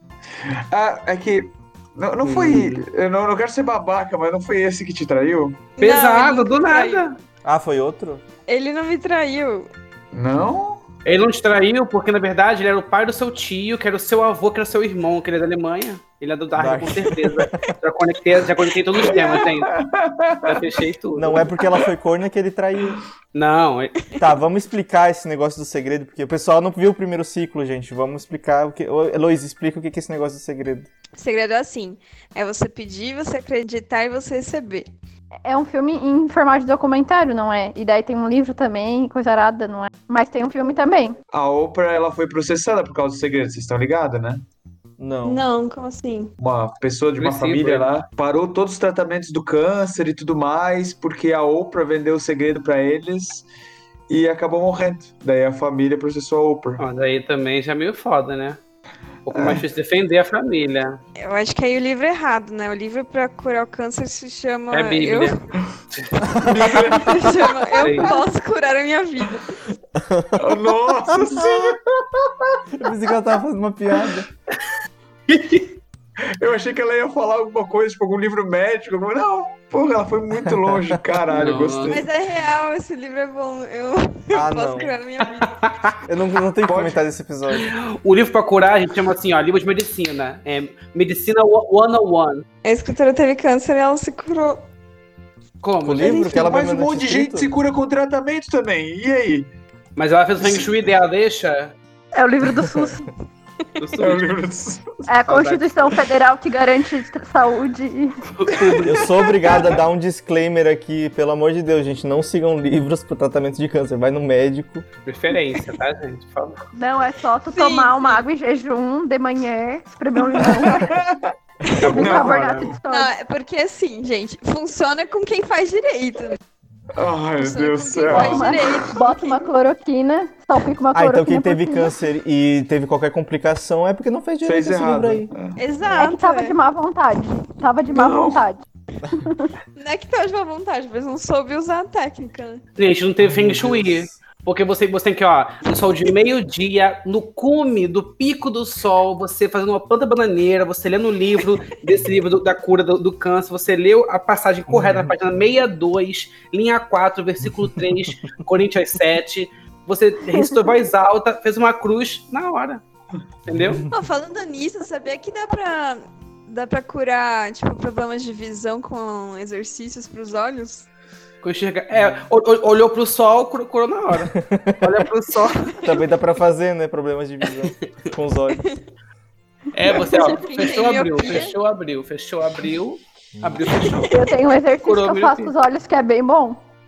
Ah, é que. Não, não foi. Eu não, não quero ser babaca, mas não foi esse que te traiu? Não, Pesado, ele do não me nada. Ah, foi outro? Ele não me traiu. Não? Ele não te traiu porque, na verdade, ele era o pai do seu tio, que era o seu avô, que era o seu irmão, que ele é da Alemanha. Ele é do Dark, Dark. com certeza. já, conectei, já conectei todos os temas, gente. Já fechei tudo. Não é porque ela foi corna que ele traiu. Não, é- Tá, vamos explicar esse negócio do segredo, porque o pessoal não viu o primeiro ciclo, gente. Vamos explicar o que. Ô, Heloísa, explica o que que é esse negócio do segredo. O segredo é assim: é você pedir, você acreditar e você receber. É um filme em formato de documentário, não é? E daí tem um livro também, coisa arada, não é? Mas tem um filme também. A Oprah, ela foi processada por causa do segredo, vocês estão ligados, né? Não. Não, como assim? Uma pessoa de uma Agressivo, família hein? lá parou todos os tratamentos do câncer e tudo mais, porque a Oprah vendeu o segredo pra eles e acabou morrendo. Daí a família processou a Oprah. mas aí também já é meio foda, né? Um pouco É. mais difícil defender a família. Eu acho que aí o livro é errado, né? O livro pra curar o câncer se chama. É a Bíblia. Ah, Eu, se chama Sim. eu posso curar a minha vida. Nossa senhora! Eu pensei que ela tava fazendo uma piada. Eu achei que ela ia falar alguma coisa, tipo algum livro médico. mas Não, porra, ela foi muito longe. Caralho, Não. gostei. Mas é real, esse livro é bom. Eu Ah, posso não. curar a minha vida. Eu não, não tenho que Pode. comentar desse episódio. O livro pra curar a gente chama assim, ó, livro de medicina. É Medicina 101. A escritora teve câncer e ela se curou. Como? O gente? livro que ela vai Mas um mandar monte de gente escrito? se cura com tratamento também. E aí? Mas ela fez o feng shui dela, deixa. É o livro do SUS. No SUS. É o livro dos- É a Constituição Federal que garante saúde. Eu sou obrigado a dar um disclaimer aqui, pelo amor de Deus, gente. Não sigam livros pro tratamento de câncer. Vai no médico. Preferência, tá, gente? Por favor. Não, é só tu Sim, tomar uma sim. água em jejum de manhã, espremer um limão, Acabou Não, um carbonato de Não, sódio. é porque assim, gente, funciona com quem faz direito. né? Ai, Funciona meu Deus do com quem céu. faz direito. Bota uma cloroquina, salpica uma Ah, cloroquina. então quem teve por cima. câncer e teve qualquer complicação é porque não fez direito Fez esse errado. livro aí. É Exato. que tava é. de má vontade. Tava de má Não. vontade. Não é que tava de má vontade, mas não soube usar a técnica. né? Gente, não teve feng shui. Porque você, você tem que, ó, no sol de meio-dia, no cume do pico do sol, você fazendo uma planta bananeira, você lendo o livro desse livro do- da cura do, do câncer, você leu a passagem correta na página 62, linha 4, versículo 3, Coríntios 7. Você recitou voz alta, fez uma cruz na hora. Entendeu? Ó, falando nisso, sabia que dá pra, dá pra curar, tipo, problemas de visão com exercícios pros olhos? Com enxerga- É, ol- ol- olhou pro sol, cur- curou na hora. Olha pro sol. Também dá pra fazer, né? Problemas de visão com os olhos. É, você, ó, Tem fechou, abriu, miopia. fechou, abriu, fechou, abriu, Hum. abriu, fechou. Eu tenho um exercício Curou que eu meu faço filho. com os olhos que é bem bom.